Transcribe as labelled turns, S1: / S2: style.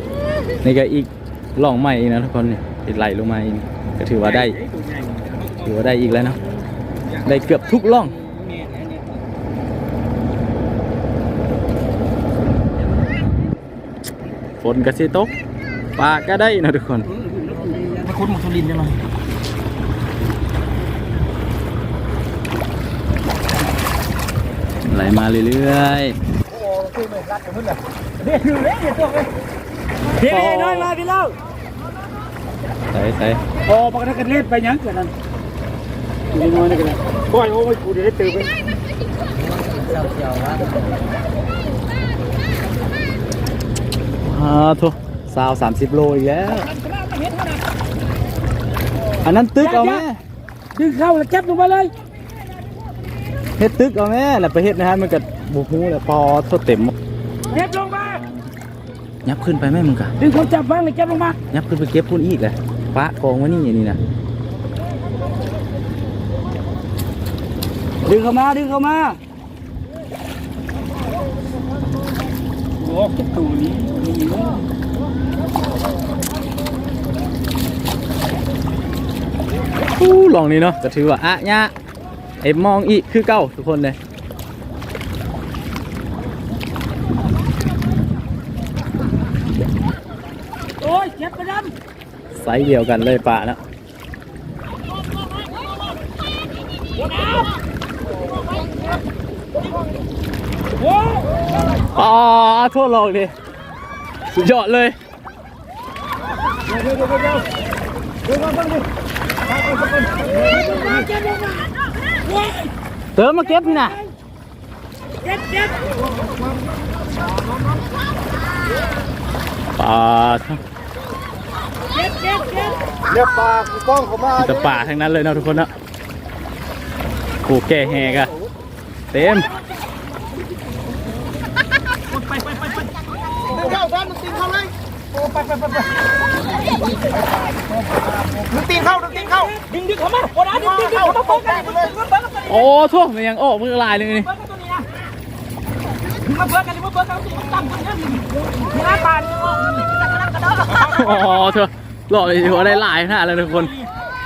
S1: นี่ก็อีกล่องใหม่อีกนะทุกคนนี่ติดไหลลงมาอีกก็ถือว่าได้ ถือว่าได้อีกแล้วเนาะได้เกือบทุกล่องฝนก็สิตกปลาก็ได้นะทุกคน
S2: คุณหมกสุรินทร์จังเลย
S1: ไหลมาเรื่อย
S3: โอ้คือไม่รัดกับเพื่อนเลย
S2: เดี๋ยวอยู่เลยเดี๋ยวตัวไปเดี๋ยวน้อยมาพี่เล่า
S1: ใส่ใส่
S2: โอ้ปกติกันเล่นไปยังเกิดนั่นนี่น้อยนี่กันก้อยโอ้ไม่กูเดี๋ยวได้ตื่นไป
S1: อ่าทุกสาวสามสิบโลอีกแล้ว อันนั้นตึกเอาแม่
S2: ดึงเข้าแล้วเก็บลงมาเลย
S1: เฮ็ดตึกเอาแม่แล้วไปเฮ็ดนะฮะมันก็บุหูแล้วพอโทษเต็ม
S2: เก็บลงมา
S1: ยับขึ้นไปแม่มึงกะ
S2: ดึงคนจับฟังเลยเก็บลงมา
S1: ยับขึ้นไปเก็บพุ่นอีกเลยปะกองไว้นี่อย่างนี้นะ
S2: ดึงเข้ามาดึงเข้ามาโอ้เก็บตัวนี้นี่เนาะ
S1: อู้ลองนี้เนาะก็ถือว่าอะยะไอ้มองอีกคือเก้าทุกคนเลย
S2: โอ้ยเก็บไปด
S1: ไซส์เดียวกันเลยปะนะำ
S2: โอ้ย
S1: อ๋อโทษลองดิสุดยอดเลย
S2: เดี๋ยวเดี๋ยวเดี๋ยวเดี๋ยวเดี๋ยวมาฟังดิ
S1: เติมมาเก็บนี่นะ
S2: เก็บเก็บ
S1: ปลา
S2: เก็บเก็บเก็บ
S3: เรียกปลากูกล้องเขามา
S1: แต่ป่าทั้งนั้นเลยนะทุกคนนะกูแก่แหกอะเต็ม
S3: ดึงเข้าด้านมึงตีนเข้าเลย
S2: โอ้ ไปไปไปไป
S3: มึงตีนเข้าดึงตีนเข้า
S2: ดึงดึงเข้ามาโอ้ยดึงดึงดึงเข้ามาเปิดกันเปิดกันเปิดกัน
S1: โอ้ท่วมันยังออกมือลายเลยนี่
S2: มาเปิดกันมาเปิดกันมันต่ำกันนะมีหน้าตาเนี่ย
S1: อ๋อเธอหล่อเลยถือว่าได้ลายขนาดเลยทุกคน